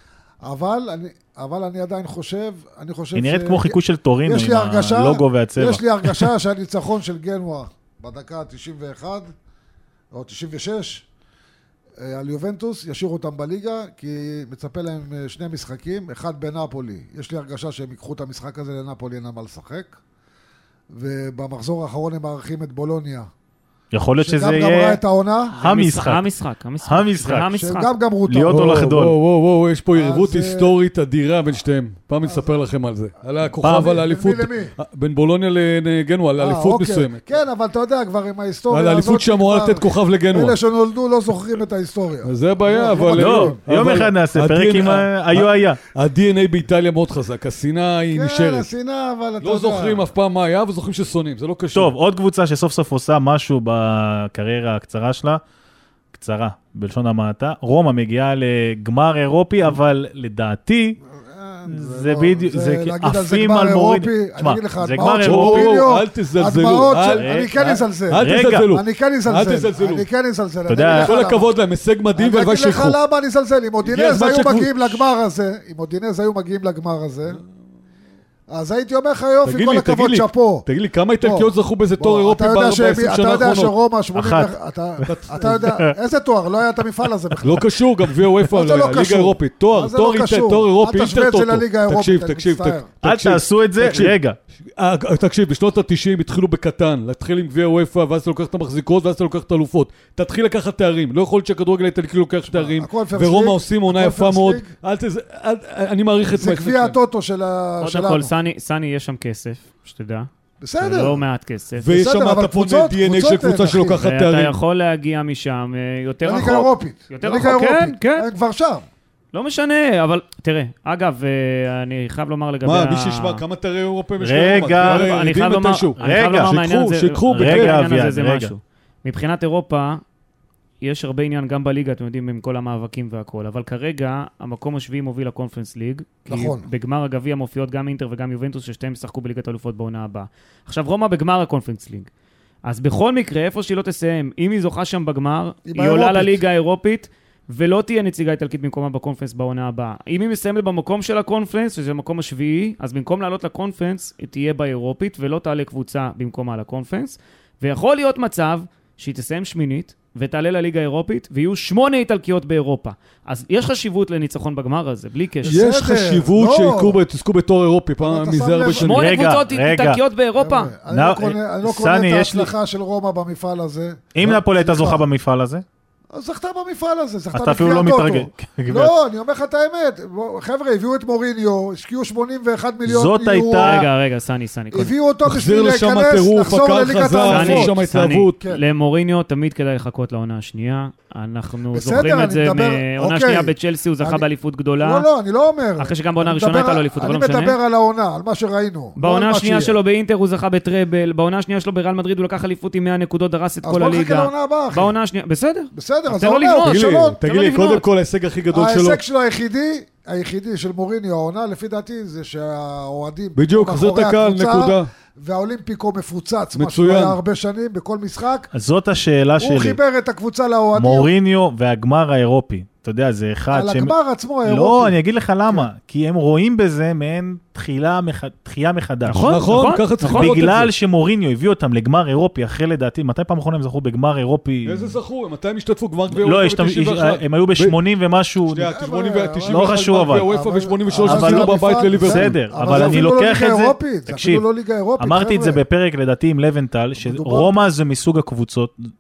אבל אני- אבל אני עדיין חושב, אני חושב ש... היא נראית כמו חיקוי של טורינו, יש לי עם הרגשה- הלוגו והצבע. יש לי הרגשה שהניצחון של גנואה בדקה ה-91, או 96, אה, על יובנטוס, ישאירו אותם בליגה, כי מצפה להם אה, שני משחקים, אחד בנפולי. יש לי הרגשה שהם ייקחו את המשחק הזה לנפולי, אין להם מה לשחק. ובמחזור האחרון הם מארחים את בולוניה. יכול להיות שגם שזה גמרה יהיה את העונה, המשחק. המשחק, המשחק. המשחק. זה המשחק. שגם גמרו את להיות העונה. או וואו, לחדול. וואו, וואו, וואו, יש פה אז, יריבות אה, היסטורית אדירה בין שתיהם. פעם נספר לכם על זה. על פעם, הכוכב, על בין האליפות. מי למי? אה, בין בולוניה לגנוע, על אה, אליפות אוקיי. מסוימת. כן, אבל אתה יודע, כבר עם ההיסטוריה על הזאת... האליפות שאמורה כבר- לתת כוכב לגנוע. אלה שנולדו לא זוכרים את ההיסטוריה. אז זה הבעיה, אבל... לא, אה, אבל יום אחד נעשה פרק ה-DNA עם ה- היו היה. ה-DNA באיטליה מאוד חזק, השנאה היא כן, נשארת. השנאה, אבל אתה יודע... לא זוכרים אף פעם מה היה, וזוכרים ששונאים, זה לא קשור. טוב, עוד קבוצה שסוף סוף עושה משהו בקריירה הקצרה שלה, קצרה, בלשון המעטה, רומא מגיעה לגמר אירופי, אבל לדעתי, אין, זה לא- בדיוק- זה כי להגיד על זה עפים גמר על מוריד- אירופי, תשמע, אני אגיד לך, זה הדמעות גמר של אירופי. רוביניו, אל תזלזלו, הדמעות אל- של- אני כן אזלזל. אל רגע. תזלזלו. אני כן אל אזלזל. תזלזלו. אני כן אזלזל. אני יודע, אגיד לך כל למה. הכבוד להם, הישג מדהים, אני והלוואי אגיד לך שילכו. למה אני אזלזל, אם אודינז הזמן היו שקבוצ- מגיעים לגמר הזה, אם אודינז היו מגיעים לגמר הזה, אז הייתי אומר לך יופי, תגיד כל לי, תגיד הכבוד, לי, שאפו. תגיד לי, כמה איטלקיות זכו באיזה תואר אירופי אתה יודע ב-40 שהם- שנה אתה יודע האחרונות? שרומא, 81, אחת. אתה- אתה יודע, איזה תואר, לא היה את המפעל הזה בכלל. לא קשור, גם גביע וופא, מה זה לא ליגה קשור? אירופית, מה תואר, זה תואר לא איטל- קשור? תואר אירופי, אל תשווה את זה אינטרטוטו. לליגה האירופית, תקשיב, אני תקשיב, מצטער. תק- אל תקשיב. תעשו את זה, תקשיב. רגע. אה, תקשיב, בשנות ה-90 התחילו בקטן, להתחיל עם גביע וופא, ואז אתה לוקח את המחזיקות, ואז אתה לוקח את האלופות. תתחיל לקחת תארים, לא יכול להיות שהכדורגל האיטלקי לוקח תארים, הקונפרנס ורומא ליג, עושים עונה יפה הקונפרנס מאוד. ליג. אל תז... אל- אני מעריך את זה מה שיש גביע להם. הטוטו של ה- קודם שלנו. כל, סני- סני, יש שם כסף, שתדע. זה בסדר. לא מעט כסף. ויש בסדר, שם אבל אתה פונה קבוצות- DNA של קבוצות קבוצה אין, אחי. שלוקחת ואתה תארים. יכול להגיע משם אה, יותר לליגה רחוק. האירופית. יותר לליגה רחוק, כן, האירופית. כן. הם כבר שם. לא משנה, אבל תראה, אגב, אה, אני חייב לומר לגבי... מה, ה- מי שישמע כמה תארים אירופאים יש רגע. להם? אני אני חייב לומר, אני חייב רגע, לומר מהעניין שיקחו, הזה, שיקחו, רגע, בכיף. העניין רגע, הזה זה אביעד, משהו. מבחינת אירופה, יש הרבה עניין גם בליגה, אתם יודעים, עם כל המאבקים והכול, אבל כרגע המקום השביעי מוביל לקונפרנס ליג. כי נכון. בגמר הגביע מופיעות גם אינטר וגם יובנטוס, ששתיהם ישחקו בליגת האלופות בעונה הבאה. עכשיו, רומא בגמר הקונפרנס ליג. אז בכל מקרה, איפה שהיא לא תסיים, אם היא זוכה שם בגמר, היא היא עולה באירופית. לליגה האירופית, ולא תהיה נציגה איטלקית במקומה בקונפרנס בעונה הבאה. אם היא מסיימת במקום של הקונפרנס, שזה המקום השביעי, אז במקום לעלות לקונפרנס, היא תהיה באירופית, ולא תעלה קבוצה במקומה לקונפרנס. ויכול להיות מצב שהיא תסיים שמינית, ותעלה לליגה האירופית, ויהיו שמונה איטלקיות באירופה. אז יש חשיבות לניצחון בגמר הזה, בלי קשר. יש בסדר, חשיבות לא. שיקחו ב- תזכו בתואר אירופי, פעם אתה מזה שם הרבה לב- שנים. שמונה רגע, קבוצות רגע. איטלקיות באירופה. אני לא נא- קונה- אני לא סני, קונה את יש לי- ההצלחה של רומא במפעל הזה. אם לא, נפולי הייתה סליחה. זוכה במפעל הזה, אז זכתה במפעל הזה, זכתה אתה אפילו לא בגביע הטוטו. מתרגל. לא, אני אומר לך את האמת. בוא, חבר'ה, הביאו את מוריניו, השקיעו 81 מיליון זאת יורו. הייתה- נכון. רגע, רגע, סני, סני. קודם. הביאו אותו מחזיר בשביל לשם להיכנס, הטירוף, לחזור הקהל לליגת חזר, הערבות. יש שם סני, התלהבות. כן. למוריניו תמיד כדאי לחכות לעונה השנייה. אנחנו בסדר, זוכרים אני את זה מדבר- מעונה אוקיי. שנייה בצ'לסי, הוא זכה אני- באליפות גדולה. לא, לא, אני לא אומר. אחרי שגם בעונה אני הראשונה מדבר- הייתה לו אליפות, אבל לא משנה. אני מדבר על העונה, על מה שראינו. לא על בעונה מה השנייה שיהיה. שלו באינטר הוא זכה בטראבל, בעונה השנייה שלו בריאל מדריד הוא לקח אליפות עם 100 נקודות, דרס את אז כל בוא נחכה הליגה. לעונה הבאה, אחי. בעונה השנייה, בסדר. בסדר, אז תן לו העונה, לבנות. הוא תגיד לי, כישלון. תגיד תן לו לי, לבנות. קודם כל ההישג הכי גדול שלו. ההישג שלו היחידי, היחידי של מוריניו העונה, לפי דעתי, זה שהאוהדים... בדיוק, מאחורי זאת הקהל, הקבוצה, נקודה. והאולימפיקו מפוצץ, מה מצוין. שהוא היה הרבה שנים, בכל משחק. אז זאת השאלה הוא שלי. חיבר את הקבוצה לאוהדים. מוריניו והגמר האירופי. אתה יודע, זה אחד על שהם- הגמר עצמו, לא, האירופי. אני אגיד לך למה. כי הם רואים בזה מעין תחילה מח- תחייה מחדש. נכון, נכון, נכון, ככה צריך נכון. לראות את בגלל זה. שמוריניו הביא אותם לגמר אירופי, אחרי לדעתי, מתי פעם אחרונה הם זכו בגמר אירופי? איזה זכו, מתי הם השתתפו? גמר גביע לא, וופא השת- ב-91. הם היו ב-80 ומשהו. שנייה, 80 ו-91. לא חשוב, אבל- גביע וופא ב-83 אבל- הפסידו אבל- בבית לליברפול. בסדר, אבל זה אני אפילו לא לוקח ליגה את זה- אירופית, זה תקשיב, אפילו לא ליגה אירופית, אמרתי את זה חבר'ה. בפרק לדעתי עם לבנטל, מדובר- שרומא זה מסוג הקבוצות